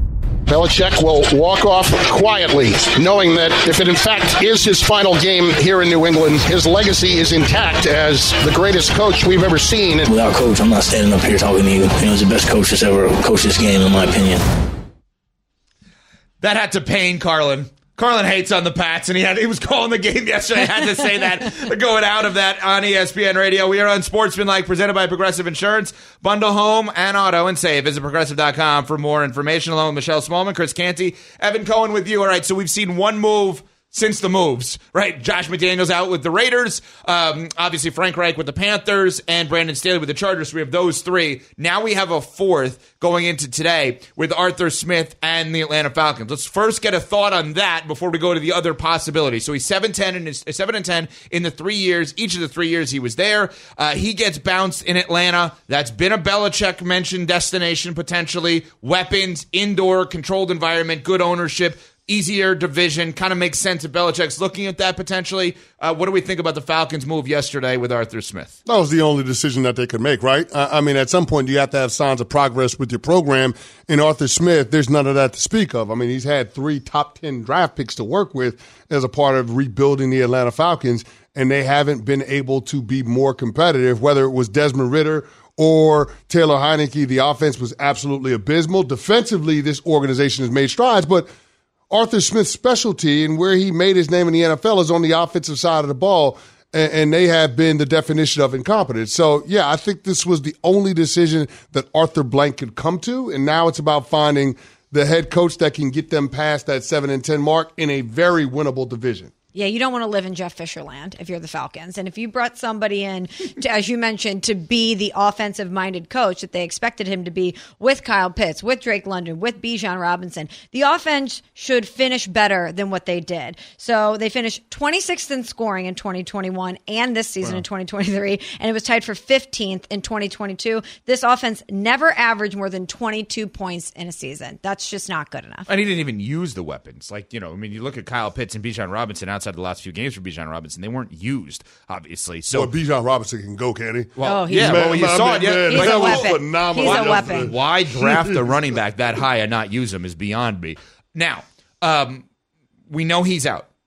Belichick will walk off quietly, knowing that if it in fact is his final game here in New England, his legacy is intact as the greatest coach we've ever seen. Without coach, I'm not standing up here talking to you. You know, he's the best coach that's ever coached this game, in my opinion. That had to pain Carlin. Carlin hates on the Pats, and he had he was calling the game yesterday. I had to say that going out of that on ESPN Radio. We are Unsportsmanlike, presented by Progressive Insurance. Bundle home and auto and save. Visit progressive.com for more information. Along with Michelle Smallman, Chris Canty, Evan Cohen with you. All right, so we've seen one move since the moves, right? Josh McDaniels out with the Raiders, um, obviously Frank Reich with the Panthers, and Brandon Staley with the Chargers. We have those three. Now we have a fourth going into today with Arthur Smith and the Atlanta Falcons. Let's first get a thought on that before we go to the other possibilities. So he's seven ten in his seven and ten in the three years. Each of the three years he was there, uh, he gets bounced in Atlanta. That's been a Belichick mentioned destination potentially. Weapons, indoor, controlled environment, good ownership easier division. Kind of makes sense if Belichick's looking at that potentially. Uh, what do we think about the Falcons' move yesterday with Arthur Smith? That was the only decision that they could make, right? I, I mean, at some point, you have to have signs of progress with your program. In Arthur Smith, there's none of that to speak of. I mean, he's had three top 10 draft picks to work with as a part of rebuilding the Atlanta Falcons, and they haven't been able to be more competitive, whether it was Desmond Ridder or Taylor Heinicke. The offense was absolutely abysmal. Defensively, this organization has made strides, but Arthur Smith's specialty and where he made his name in the NFL is on the offensive side of the ball, and, and, they have been the definition of incompetence. So, yeah, I think this was the only decision that Arthur Blank could come to, and now it's about finding the head coach that can get them past that seven and ten mark in a very winnable division. Yeah, you don't want to live in Jeff Fisher land if you're the Falcons. And if you brought somebody in, to, as you mentioned, to be the offensive minded coach that they expected him to be with Kyle Pitts, with Drake London, with Bijan Robinson, the offense should finish better than what they did. So they finished 26th in scoring in 2021 and this season wow. in 2023, and it was tied for 15th in 2022. This offense never averaged more than 22 points in a season. That's just not good enough. And he didn't even use the weapons. Like, you know, I mean, you look at Kyle Pitts and Bijan Robinson outside outside the last few games for Bijan Robinson. They weren't used, obviously. So well, Bijan Robinson can go, can he? Well, oh, yeah. Man, well, you saw it. Yeah, he's a weapon. He's a weapon. Why draft a running back that high and not use him is beyond me. Now, um, we know he's out.